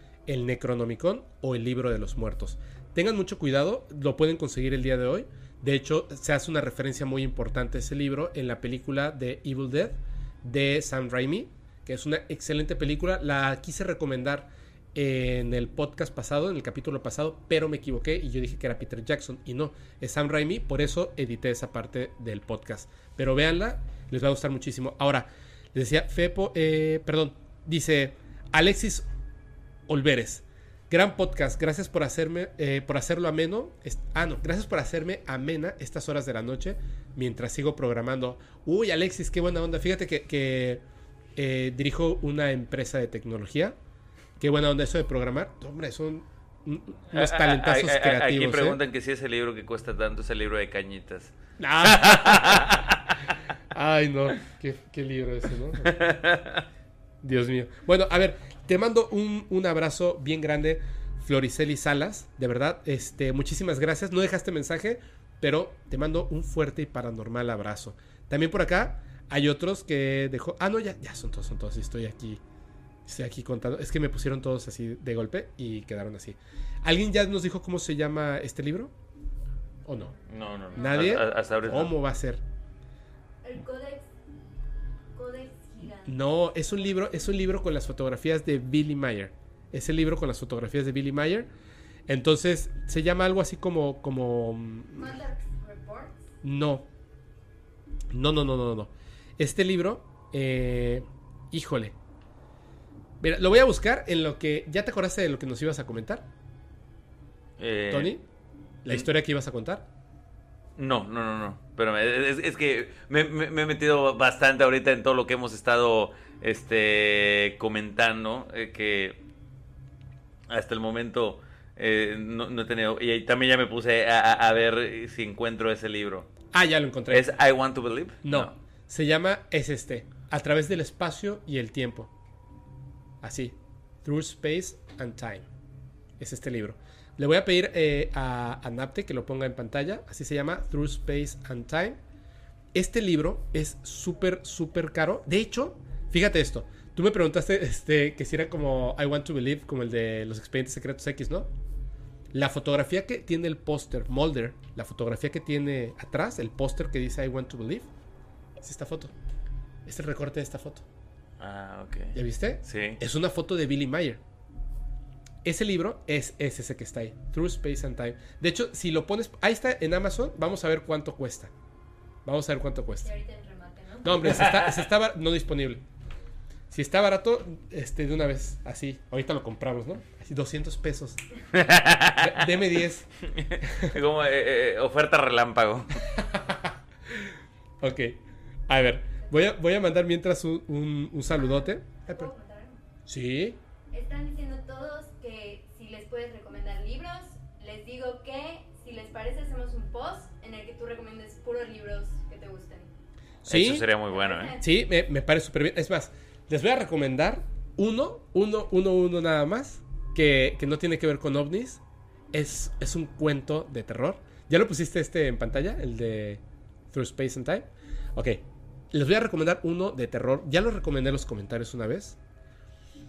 el Necronomicon o el Libro de los Muertos. Tengan mucho cuidado, lo pueden conseguir el día de hoy. De hecho, se hace una referencia muy importante a ese libro en la película de Evil Dead de Sam Raimi, que es una excelente película. La quise recomendar en el podcast pasado, en el capítulo pasado, pero me equivoqué y yo dije que era Peter Jackson y no, es Sam Raimi, por eso edité esa parte del podcast. Pero véanla, les va a gustar muchísimo. Ahora, les decía, Fepo, eh, perdón, dice Alexis Olveres. Gran podcast, gracias por hacerme, eh, por hacerlo ameno. ah, no, gracias por hacerme amena estas horas de la noche mientras sigo programando. Uy, Alexis, qué buena onda. Fíjate que, eh, dirijo una empresa de tecnología. Qué buena onda eso de programar. Hombre, son unos talentazos creativos. Aquí ¿eh? preguntan que si ese libro que cuesta tanto es el libro de cañitas. Ay, no, qué, qué libro ese, ¿no? Dios mío. Bueno, a ver, te mando un, abrazo bien grande, Floriceli Salas. De verdad, este, muchísimas gracias. No dejaste mensaje, pero te mando un fuerte y paranormal abrazo. También por acá hay otros que dejó. Ah, no, ya, ya son todos, son todos. Estoy aquí. Estoy aquí contando. Es que me pusieron todos así de golpe y quedaron así. ¿Alguien ya nos dijo cómo se llama este libro? ¿O no? No, no, no. ¿Nadie? ¿Cómo va a ser? El no, es un libro, es un libro con las fotografías de Billy Mayer. Es el libro con las fotografías de Billy Mayer. Entonces, se llama algo así como. como mm, no. No, no, no, no, no. Este libro, eh, híjole. Mira, lo voy a buscar en lo que. ¿Ya te acordaste de lo que nos ibas a comentar? Eh, Tony, la historia que ibas a contar. No, no, no, no. Pero es, que me, he metido bastante ahorita en todo lo que hemos estado este, comentando. Eh, que hasta el momento eh, no, he tenido. Y también ya me puse a, ver si encuentro ese libro. Ah, ya lo encontré. ¿Es I Want to Believe? No. Se llama Es este. A través del espacio y el tiempo. Así. Through Space and Time. Es este libro. Le voy a pedir eh, a, Napte que lo ponga en pantalla. Así se llama, Through Space and Time. Este libro es súper, súper caro. De hecho, fíjate esto. Tú me preguntaste este, que si era como I Want to Believe, como el de los expedientes secretos X, ¿no? La fotografía que tiene el póster, Mulder, la fotografía que tiene atrás, el póster que dice I Want to Believe, es esta foto. Es el recorte de esta foto. Ah, ok. ¿Ya viste? Sí. Es una foto de Billy Mayer. Ese libro es, ese que está ahí, Through Space and Time. De hecho, si lo pones, ahí está en Amazon, vamos a ver cuánto cuesta. Vamos a ver cuánto cuesta. ¿no? hombre, si está, no disponible. Si está barato, este, de una vez, así. Ahorita lo compramos, ¿no? Así, 200 pesos. Deme 10. Como eh, eh, oferta relámpago. ok. A ver, voy a, voy a mandar mientras un, un, saludote. Sí. Están diciendo todos si les puedes recomendar libros. Les digo que si les parece hacemos un post en el que tú recomiendes puros libros que te gusten. Sí. Eso sería muy bueno, ¿eh? Sí, me, me parece súper bien. Es más, les voy a recomendar uno, uno, uno, uno nada más, que, que no tiene que ver con ovnis. Es, es un cuento de terror. ¿Ya lo pusiste este en pantalla? El de Through Space and Time. Ok. Les voy a recomendar uno de terror. Ya lo recomendé en los comentarios una vez.